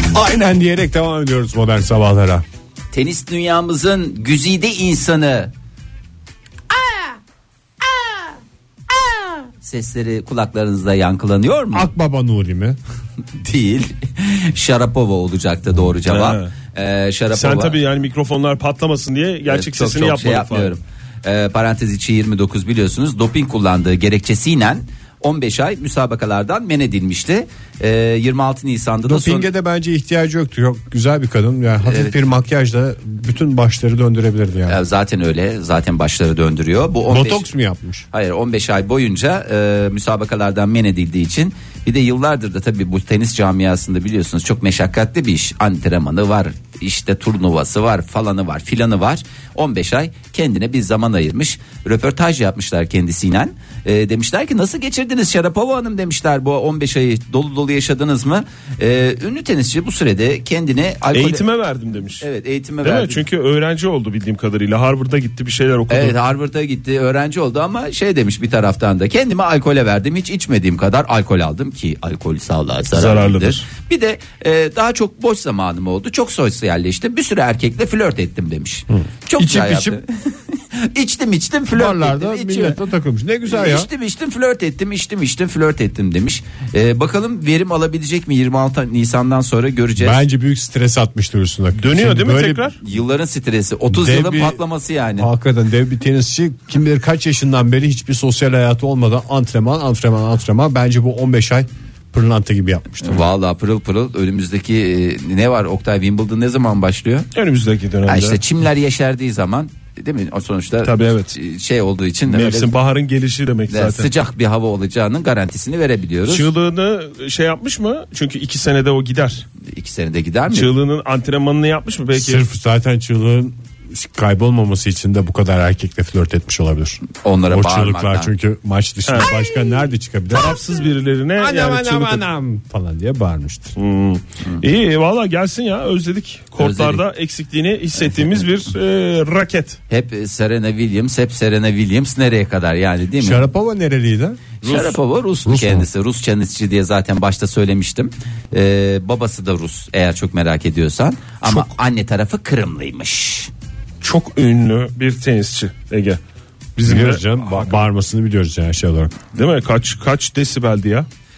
Aynen diyerek devam ediyoruz modern sabahlara. Tenis dünyamızın güzide insanı. Sesleri kulaklarınızda yankılanıyor mu? Akbaba Nuri mi? Değil. Şarapova olacaktı doğru cevap. Ha. Ee, Şarapova. Sen tabii yani mikrofonlar patlamasın diye gerçek çok, sesini çok şey yapmadın. yapmıyorum. Ee, parantez içi 29 biliyorsunuz doping kullandığı gerekçesiyle 15 ay müsabakalardan men edilmişti. Ee, 26 Nisan'da da son... Doping'e de bence ihtiyacı yoktu. Yok güzel bir kadın. Yani hafif Evet. bir makyajla bütün başları döndürebilirdi yani. Ya zaten öyle zaten başları döndürüyor. Bu 15... Botoks mu yapmış? Hayır 15 ay boyunca e, müsabakalardan men edildiği için bir de yıllardır da tabii bu tenis camiasında biliyorsunuz çok meşakkatli bir iş. Antrenmanı var işte turnuvası var falanı var filanı var. 15 ay kendine bir zaman ayırmış röportaj yapmışlar kendisiyle. E, demişler ki nasıl geçirdiniz Şarapova Hanım demişler bu 15 ayı dolu dolu yaşadınız mı? E, ünlü tenisçi bu sürede kendine alkol... Eğitime verdim demiş. Evet eğitime Değil mi? verdi. Çünkü öğrenci oldu bildiğim kadarıyla. Harvard'a gitti bir şeyler okudu. Evet Harvard'a gitti öğrenci oldu ama şey demiş bir taraftan da kendime alkole verdim hiç içmediğim kadar alkol aldım ki alkol sağlığa zararlıdır. Zararlıdır. Bir de e, daha çok boş zamanım oldu çok sosyalleştim bir sürü erkekle flört ettim demiş. Çok İçip güzel içip- yaptı. içtim içtim flört Barlarda ettim. içiyorum. milletle takılmış. Ne güzel ya. İçtim içtim flört ettim içtim içtim flört ettim demiş. E, bakalım verim alabilecek mi 26 Nisan'dan sonra göreceğiz. Bence büyük stres atmıştır üstüne. Dönüyor Şimdi değil mi böyle tekrar? Yılların stresi 30 Dev yılın bir- patlaması yani. Hakikaten dev bir tenisçi kim bilir kaç yaşından beri hiçbir sosyal hayatı olmadan antrenman antrenman antrenman bence bu 15 ay pırlanta gibi yapmıştır. Vallahi pırıl pırıl önümüzdeki e, ne var Oktay Wimbledon ne zaman başlıyor? Önümüzdeki dönemde. Ha işte çimler yeşerdiği zaman değil mi? O sonuçta Tabii, evet. şey olduğu için de Mevsim öyle- baharın gelişi demek de zaten. sıcak bir hava olacağının garantisini verebiliyoruz. Çığlığını şey yapmış mı? Çünkü iki senede o gider. İki senede gider mi? Çığlığının antrenmanını yapmış mı belki? Sırf zaten çığlığın kaybolmaması için de bu kadar erkekle flört etmiş olabilir. Onlara o bağırmaktan. çığlıklar çünky çünkü maç dışında başka nerede çıkabilir? Tarafsız birilerine yani çığlık atıyor. falan diye bağırmıştır. İyi valla gelsin ya özledik. Kortlarda eksikliğini hissettiğimiz bir e, raket. Hep e, Serena Williams, hep Serena Williams nereye kadar yani değil mi? Şarapova nereliydi? Şarapova Rus, Rus mu? kendisi. Rus tenisçi diye zaten başta söylemiştim. Ee, babası da Rus eğer çok merak ediyorsan. Ama anne tarafı Kırımlıymış. Çok ünlü bir tenisçi Ege. Bizim de- Biliyoruz canım. ba- bağırmasını biliyoruz yani şey olarak. Değil mi? Kaç kaç desibeldi ya?